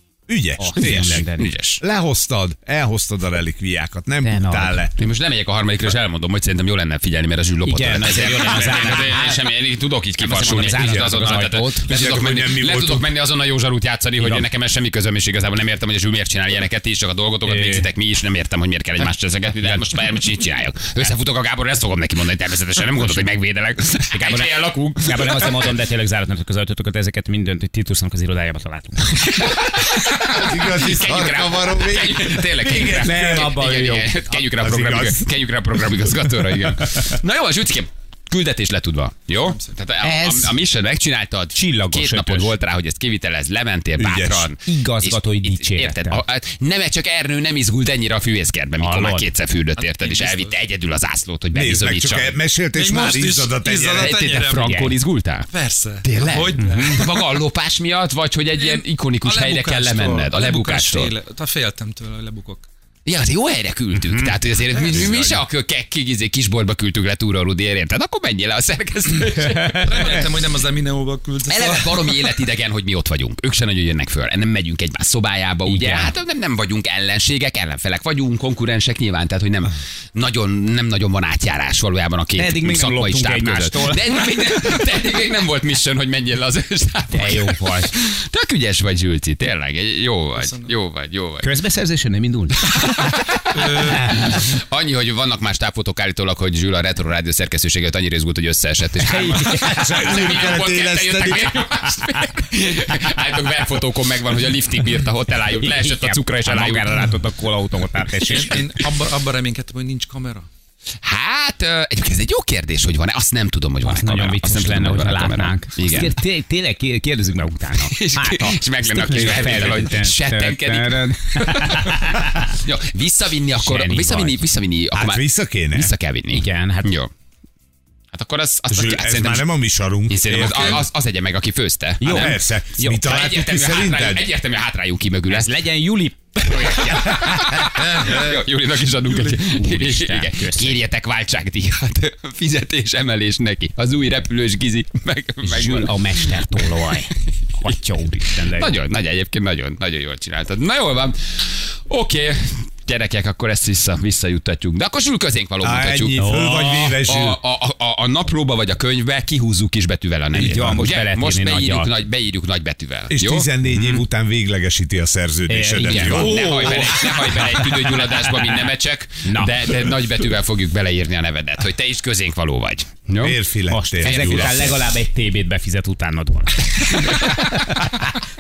Ügyes, Ah, tényleg. tényleg. Ügyes. Lehoztad, elhoztad a relikviákat, nem De buktál nagy. le. Én most lemegyek a harmadikra, és elmondom, hogy szerintem jó lenne figyelni, mert a zsűl lopott. Igen, a- ezért jó lenne az állat. Én Semmi, én tudok így kifassulni. mondom, az Zárd állat azonnal, az tehát ajtót. Le tudok Figyelj, menni, hogy nem mi le voltunk. tudok menni azonnal Józsarút játszani, hogy Igen. nekem ez semmi közöm, és igazából nem értem, hogy a zsűl miért csinál ilyeneket, ti is csak a dolgotokat É. végzitek, mi is nem értem, hogy miért kell egymást Hát, ezeket, de most már mit így csináljuk. Összefutok a Gáborral, ezt fogom neki mondani természetesen, nem gondolod, hogy megvédelek. Gábor, helyen lakunk. Gábor, nem azért mondom, de tényleg záratnak az ajtótokat, ezeket mindent Titusnak az irodájában találtunk. Igazi Kenjük rá. szarkavarom még. Kenjük- Tényleg kenjük rá. Nem, Igen, abban igen, ő jó. igen. Kenjük rá a Az programigaz- igaz. kenjük rá a programigazgatóra, igen. Na jó, Zsücikém, küldetés letudva, jó? Tehát a, Ez- a, a mission megcsináltad, Csillagos két napod ötös. volt rá, hogy ezt kivitelez, lementél Ügyes. bátran. Igazgatói És- és- dicsérettel. Érted? A, a, nem, csak Ernő nem izgult ennyire a fűvészkertben, mikor Hallod? már kétszer fürdött, Hát érted, így és biztos. elvitte egyedül az ászlót, hogy Nézd meg, bebizonyítsa. csak elmesélt, és Még már most is izzad a izzad tenyere. a tenyere. Te, te tenyerem. frankon Ugye. izgultál? Persze. Tényleg? Hogy ne? De maga a lopás miatt, vagy hogy egy ilyen ikonikus A helyre kell lebukástól. lemenned? A lebukástól. féle- Tehát féltem tőle, hogy lebukok. Ja, azért jó helyre küldtük. Mhm. Mm-hmm. Tehát hogy azért mi, mi, mi se a kek- kik- izé, kisboltba küldtük le túra a Rudiért, érted? Akkor menjél le a szerkesztőségbe. Reméltem, hogy nem az Emineóba küldte. Eleve Szóval- baromi életidegen, hogy mi ott vagyunk. Ők se nagyon jönnek föl. Nem megyünk egymás szobájába, ugye? Igen. Hát nem, nem vagyunk ellenségek, ellenfelek vagyunk, konkurensek nyilván, tehát hogy nem nagyon, nem nagyon van átjárás valójában a két De eddig még nem szakmai loptunk stáb között. egymástól. De eddig, még nem, de eddig még nem volt mission, hogy menjél le az stábba. De jó vagy. Tök ügyes vagy, Zsülci, tényleg. Jó vagy, jó vagy, jó vagy. Közbeszerzésen nem indul? Annyi, hogy vannak más tápfotók állítólag, hogy Zsül a Retro Rádió szerkesztőséget annyira izgult, hogy összeesett, és hárman. Újra kellett éleszteni. Állítok, verfotókon Hát, megvan, hogy a liftig bírt a hotelájuk, leesett a cukra, és a elájuk. magára látott a kólautomat áttesés. Én, én abban abba reménykedtem, hogy nincs kamera. Hát, ö, egyébként ez egy jó kérdés, hogy van-e. Azt nem tudom, hogy van-e Azt nagyon kamera. Azt nem vicces tudom, lenne, hogy hogyha van-e kamera. látnánk. Igen. Azt kér- té- Tényleg ké- kérdezzük meg utána. És, Hát, ha- és meg lenne a Tök kis jó, felvétel, felvétel. hogy settenkedik. Jó, visszavinni akkor, Zseni visszavinni, vagy. visszavinni, akkor Hát már vissza kéne? vissza kell vinni. Igen, hát Jó. Hát akkor az, azt, Zsül, azt, ez már nem a mi sarunk. én szerintem az, érted? az, az egye meg, aki főzte. Jó, Hát nem? persze. Mi Hát találtuk ki egyértelmű hátrány- szerinted? Egyértelmű hátrájuk ki mögül ez ezt. legyen Juli. Eh, Jó, Júlinak is adunk egy. Úristen, Igen. köszönöm. Kérjetek váltságdíjat, fizetés emelés neki. Az új repülős gizi meg, Zsül meg a mestertólolaj. Atya úristen, de jó. Nagyon, nagy egyébként, nagyon, nagyon jól csináltad. Na jól van. Oké, gyerekek, akkor ezt vissza, visszajuttatjuk. De akkor sül közénk való Á, mutatjuk. ennyi, föl vagy véve, Zsül. A, a, a, a, naplóba vagy a könyvbe kihúzzuk kis betűvel a nevét. Így van, most be lehet most írni beírjuk nagyjal. nagy, beírjuk nagy betűvel. És jó? 14 Mhm. év után véglegesíti a szerződésedet. Igen, van. jó? Ne hajj bele, ne hajj bele egy tüdőgyulladásba, mint nemecsek, Na. de, de nagy betűvel fogjuk beleírni a nevedet, hogy te is közénk való vagy. Jó? Férfi Most lettél, ezek Gyula. után legalább egy TB-t befizet utánad volna.